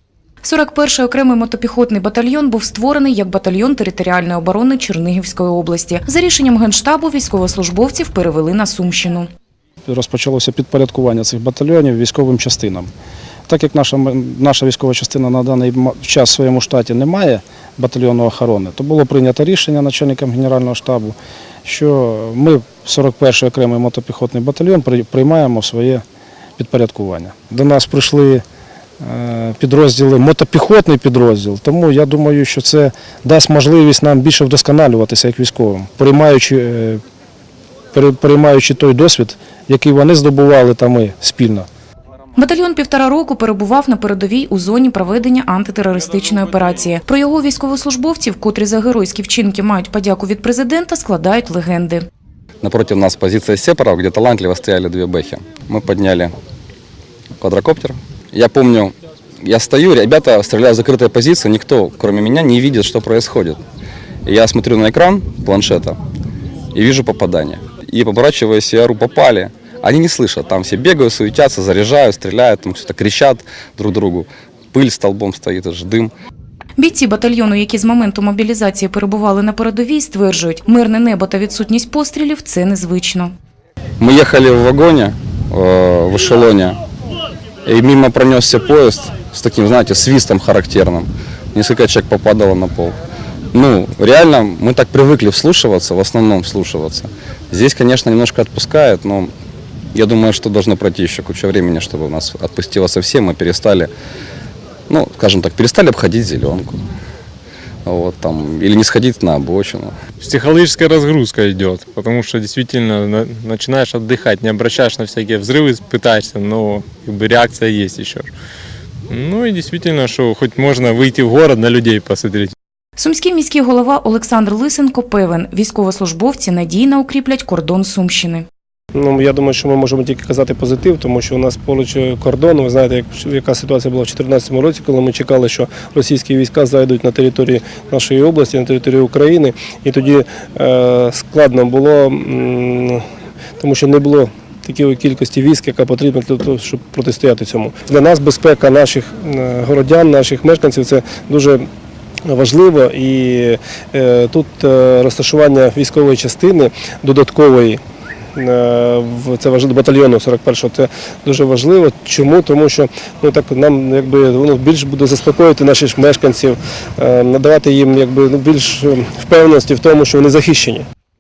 41-й окремий мотопіхотний батальйон був створений як батальйон територіальної оборони Чернігівської області. За рішенням Генштабу військовослужбовців перевели на Сумщину. розпочалося підпорядкування цих батальйонів військовим частинам. Так як наша, наша військова частина на даний час в своєму штаті не має батальйону охорони, то було прийнято рішення начальником Генерального штабу, що ми, 41-й окремий мотопіхотний батальйон, приймаємо в своє підпорядкування. До нас прийшли е, підрозділи, мотопіхотний підрозділ, тому я думаю, що це дасть можливість нам більше вдосконалюватися як військовим, приймаючи е, переймаючи той досвід, який вони здобували та ми спільно. Батальйон півтора року перебував на передовій у зоні проведення антитерористичної операції. Про його військовослужбовців, котрі за геройські вчинки мають подяку від президента, складають легенди. Напроти нас позиція Сепаров, де талантливо стояли дві бехи. Ми підняли квадрокоптер. Я пам'ятаю, я стою, ребята стріляють в закритої позиції, ніхто, крім мене, не бачить, що відбувається. Я смотрю на екран планшета і вижу попадання. І поворачиваюсь, я ору, попали. Они не слышат, там все бегают, суетятся, заряжают, стреляют, там что-то кричат друг другу. Пыль столбом стоит, аж дым. Бійці батальйону, які з моменту мобілізації перебували на передовій, стверджують, мирне небо та відсутність пострілів це незвично. Ми їхали в вагоні э, в ешелоні, і мимо пронесся поїзд з таким, знаєте, свистом характерним. Несколько человек попадало на пол. Ну, реально, ми так привыкли вслушиваться, в основному вслушиваться. Здесь, конечно, немножко отпускает, но я думаю, что должно пройти еще куча времени, чтобы у нас отпустило совсем, мы перестали, ну, скажем так, перестали обходить зеленку. Вот, там, или не сходить на обочину. Психологическая разгрузка идет, потому что действительно на- начинаешь отдыхать, не обращаешь на всякие взрывы, пытаешься, но как бы, реакция есть еще. Ну и действительно, что хоть можно выйти в город на людей посмотреть. Сумський міський голова Олександр Лисенко певен, військовослужбовці надійно укріплять кордон Сумщини. Ну, я думаю, що ми можемо тільки казати позитив, тому що у нас поруч кордон. Ви знаєте, як, яка ситуація була в 2014 році, коли ми чекали, що російські війська зайдуть на територію нашої області, на територію України. І тоді е, складно було, тому що не було такої кількості військ, яка потрібна для того, щоб протистояти цьому. Для нас безпека наших е, городян, наших мешканців це дуже важливо. І е, тут е, розташування військової частини додаткової. Е, в це важливо батальйону 41-го. Це дуже важливо. Чому? Тому що ну так нам якби воно більш буде заспокоїти наших мешканців, е, надавати їм якби ну, більш е, впевненості в тому, що вони захищені.